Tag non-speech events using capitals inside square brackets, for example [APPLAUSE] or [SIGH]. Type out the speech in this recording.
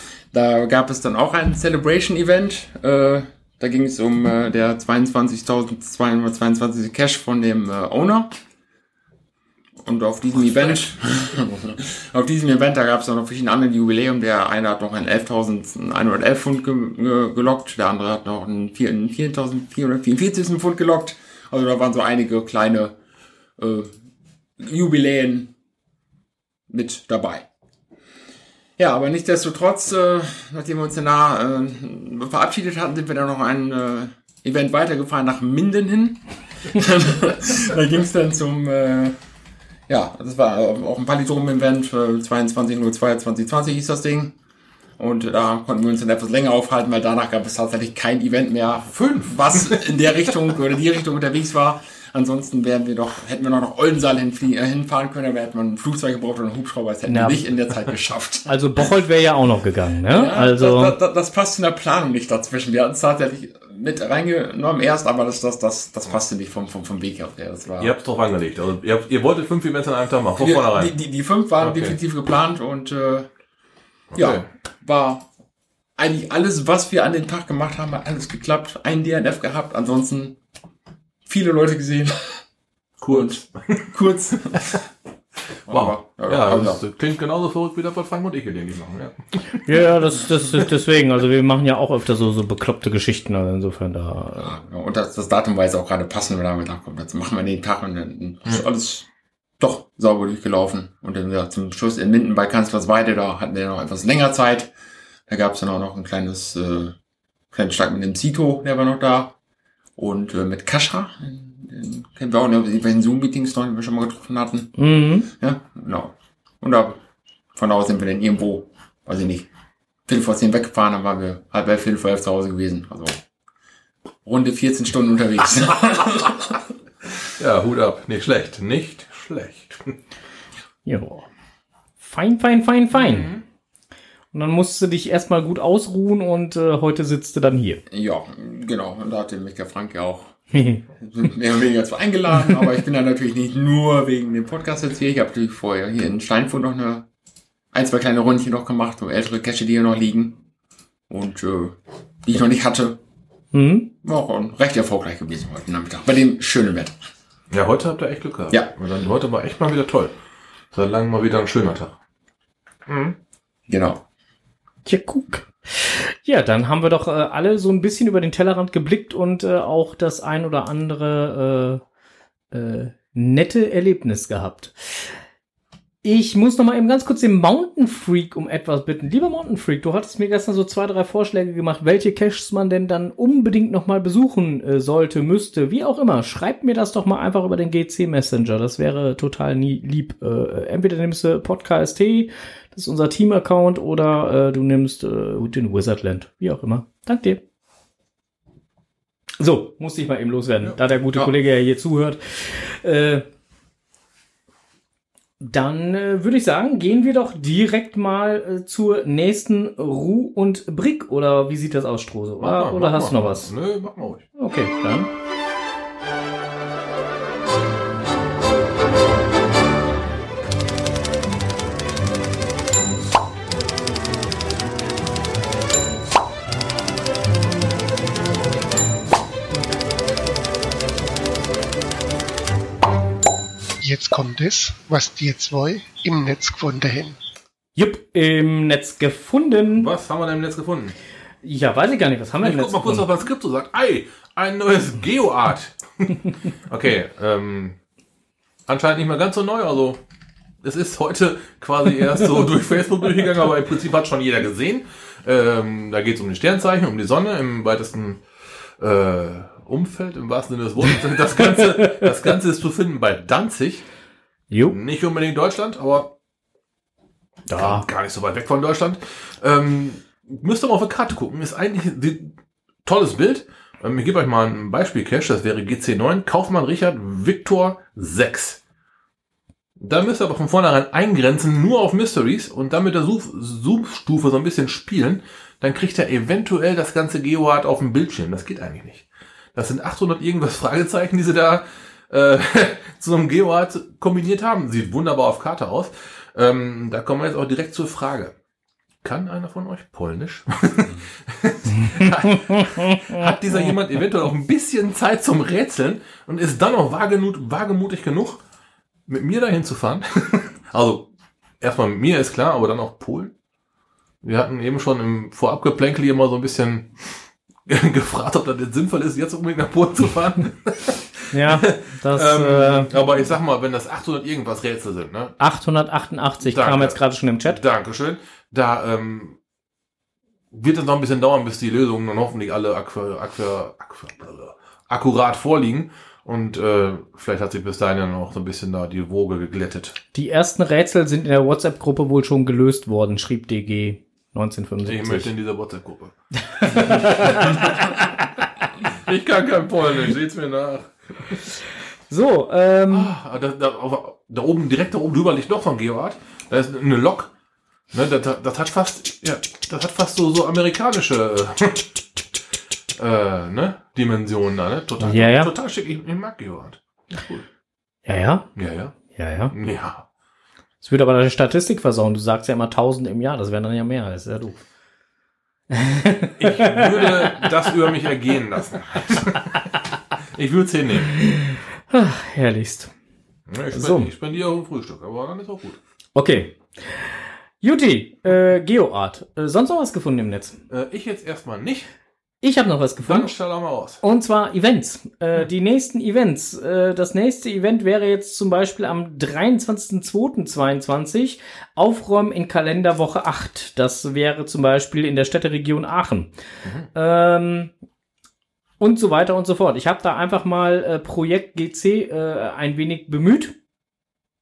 Da gab es dann auch ein Celebration-Event. Äh, da ging es um äh, der 22.222 Cash von dem äh, Owner. Und auf diesem Event, [LAUGHS] auf diesem Event, da gab es auch noch verschiedene andere Jubiläum. Der eine hat noch ein 11.111 Pfund ge ge gelockt, der andere hat noch einen 4.444 Pfund gelockt. Also da waren so einige kleine äh, Jubiläen mit dabei. Ja, aber nichtsdestotrotz, äh, nachdem wir uns danach äh, verabschiedet hatten, sind wir dann noch ein äh, Event weitergefahren nach Minden hin. [LAUGHS] da ging es dann zum, äh, ja, das war auch ein Palindrom-Event, äh, 22.02, 2020 hieß das Ding. Und da konnten wir uns dann etwas länger aufhalten, weil danach gab es tatsächlich kein Event mehr, Fünf. was in der Richtung oder die Richtung unterwegs war. Ansonsten wären wir doch, hätten wir noch nach Oldensaal äh, hinfahren können, aber hätten wir ein Flugzeug gebraucht oder einen Hubschrauber, das hätten Ja. wir nicht in der Zeit geschafft. [LAUGHS] Also Bocholt wäre ja auch noch gegangen, ne? Ja, also das, das, das passt in der Planung nicht dazwischen. Wir hatten es tatsächlich mit reingenommen erst, aber das, das, das, das passte nicht vom, vom, vom Weg her. Das war Ihr habt es drauf angelegt. Also ihr, habt, ihr wolltet fünf Events an einem Tag machen, von die, vornherein. die, die, die fünf waren Okay. definitiv geplant und äh, Okay. ja, war eigentlich alles, was wir an den Tag gemacht haben, hat alles geklappt. Ein DNF gehabt, ansonsten viele Leute gesehen. [LAUGHS] Kurz. [LAUGHS] Kurz. [LAUGHS] Wow. Aber, Ja, also, das klingt genauso verrückt wie das, was Frank und ich gelegentlich machen. Ja. ja, ja, das, das ist deswegen. Also wir machen ja auch öfter so so bekloppte Geschichten. Also insofern da. Ja, und das, das Datum war jetzt auch gerade passend, wenn wir damit nachkommen. Jetzt machen wir den Tag und dann ist alles doch sauber durchgelaufen. Und dann ja, zum Schluss in Minden bei Kanzlersweide, da hatten wir noch etwas länger Zeit. Da gab es dann auch noch ein kleines, äh, kleinen Schlag mit dem Zito, der war noch da. Und äh, mit Kascha, den kennen wir auch, ne, bei den Zoom-Meetings noch, die wir schon mal getroffen hatten. Mhm. Ja, genau. Und da, von da aus sind wir dann irgendwo, weiß ich nicht, Viertel vor zehn weggefahren, dann waren wir halb elf, Viertel vor elf zu Hause gewesen. Also runde 14 Stunden unterwegs. [LAUGHS] [LAUGHS] ja, Hut ab. Nicht schlecht. Nicht schlecht. Ja. Fein, fein, fein, fein. Und dann musst du dich erstmal gut ausruhen und äh, heute sitzt du dann hier. ja, genau. Und da hatte mich der Frank ja auch [LAUGHS] mehr oder weniger zwar eingeladen, aber ich bin da natürlich nicht nur wegen dem Podcast jetzt hier. Ich habe natürlich vorher hier in Steinfurt noch eine, ein, zwei kleine Rundchen noch gemacht, so ältere Cache, die hier noch liegen. Und äh, die ich noch nicht hatte. mhm. War auch recht erfolgreich gewesen heute Nachmittag. Bei dem schönen Wetter. Ja, heute habt ihr echt Glück gehabt. Ja. Und dann, heute war echt mal wieder toll. Seit langem mal wieder ein schöner Tag. Genau. Ja, guck. Ja, dann haben wir doch äh, alle so ein bisschen über den Tellerrand geblickt und äh, auch das ein oder andere äh, äh, nette Erlebnis gehabt. Ich muss noch mal eben ganz kurz den Mountain Freak um etwas bitten. Lieber Mountain Freak, du hattest mir gestern so zwei, drei Vorschläge gemacht, welche Caches man denn dann unbedingt noch mal besuchen äh, sollte, müsste, wie auch immer. Schreib mir das doch mal einfach über den GC Messenger. Das wäre total nie lieb. Äh, entweder nimmst du Podcast das ist unser Team-Account, oder äh, du nimmst äh, den Wizardland, wie auch immer. Dank dir. So, musste ich mal eben loswerden, da der gute Ja. Kollege ja hier zuhört. Äh, dann äh, würde ich sagen, gehen wir doch direkt mal äh, zur nächsten Ruh und Brick. Oder wie sieht das aus, Strose? Oder, mal, oder hast du mal. noch was? Nö, mach mal ruhig. Okay, dann. Jetzt kommt es, was die zwei im Netz gefunden haben. Jupp, im Netz gefunden. Was haben wir denn im Netz gefunden? Ja, weiß ich gar nicht. Was haben wir Ich im guck Netz mal kurz, was gefunden? mein Skript so sagt. Ei, ein neues Geoart. [LAUGHS] okay, ähm, anscheinend nicht mehr ganz so neu, also es ist heute quasi erst so [LAUGHS] durch Facebook durchgegangen, aber im Prinzip hat schon jeder gesehen. Ähm, da geht es um die Sternzeichen, um die Sonne im weitesten äh, Umfeld, im wahrsten Sinne des Wortes. [LAUGHS] Das Ganze, das Ganze ist zu finden bei Danzig. Jupp, Nicht unbedingt Deutschland, aber da. gar nicht so weit weg von Deutschland. Ähm, müsst ihr mal auf eine Karte gucken. Ist eigentlich ein tolles Bild. Ähm, ich gebe euch mal ein Beispiel Cache. Das wäre GC9. Kaufmann Richard Victor 6. Da müsst ihr aber von vornherein eingrenzen, nur auf Mysteries und dann mit der Suchstufe so ein bisschen spielen. Dann kriegt er eventuell das ganze Geoart auf dem Bildschirm. Das geht eigentlich nicht. Das sind 800 irgendwas Fragezeichen, die sie da äh, [LAUGHS] zu einem Geoart kombiniert haben. Sieht wunderbar auf Karte aus. Ähm, da kommen wir jetzt auch direkt zur Frage. Kann einer von euch Polnisch? [LAUGHS] Hat dieser jemand eventuell auch ein bisschen Zeit zum Rätseln und ist dann auch wagemut, wagemutig genug, mit mir dahin zu fahren? [LAUGHS] also, erstmal mit mir ist klar, aber dann auch Polen. Wir hatten eben schon im Vorabgeplänkel hier mal so ein bisschen [LAUGHS] gefragt, ob das jetzt sinnvoll ist, jetzt unbedingt nach Polen zu fahren. [LAUGHS] Ja, das ähm, äh, aber ich sag mal, wenn das 800 irgendwas Rätsel sind, ne? 888 Danke. kam jetzt gerade schon im Chat. Dankeschön. Da ähm, wird es noch ein bisschen dauern, bis die Lösungen dann hoffentlich alle akku akku akku akkurat vorliegen. Und äh, vielleicht hat sich bis dahin dann auch so ein bisschen da die Woge geglättet. Die ersten Rätsel sind in der WhatsApp-Gruppe wohl schon gelöst worden, schrieb DG Ich möchte 1975. in dieser WhatsApp-Gruppe. [LAUGHS] ich kann kein Polnisch, seht's mir nach. So, ähm, Ah, da, da, auf- da oben, direkt da oben drüber liegt noch so ein Geoart. Da ist eine Lok. Ne, das, das hat fast, ja, das hat fast so, so amerikanische äh, äh, ne, Dimensionen da, ne? Total, Ja, ja. total schick. Ich, ich mag Geoart. Ja, cool. ja, ja, Ja, ja. ja, ja. Ja. Es wird aber deine Statistik versauen. Du sagst ja immer 1000 im Jahr, das wären dann ja mehr. Das ist ja doof. Ich würde das über mich ergehen lassen. Ich würde es hinnehmen. Herrlichst. Ja, Ich, so. ich spendiere auch ein Frühstück, aber dann ist auch gut. Okay. Juti, äh, Geoart. Äh, sonst noch was gefunden im Netz? Äh, ich jetzt erstmal nicht. Ich habe noch was gefunden. Dann stell doch mal aus. Und zwar Events. Äh, die nächsten Events. Äh, das nächste Event wäre jetzt zum Beispiel am 23.02.22 Aufräumen in Kalenderwoche 8. Das wäre zum Beispiel in der Städteregion Aachen. Ähm, und so weiter und so fort. Ich habe da einfach mal äh, Projekt GC äh, ein wenig bemüht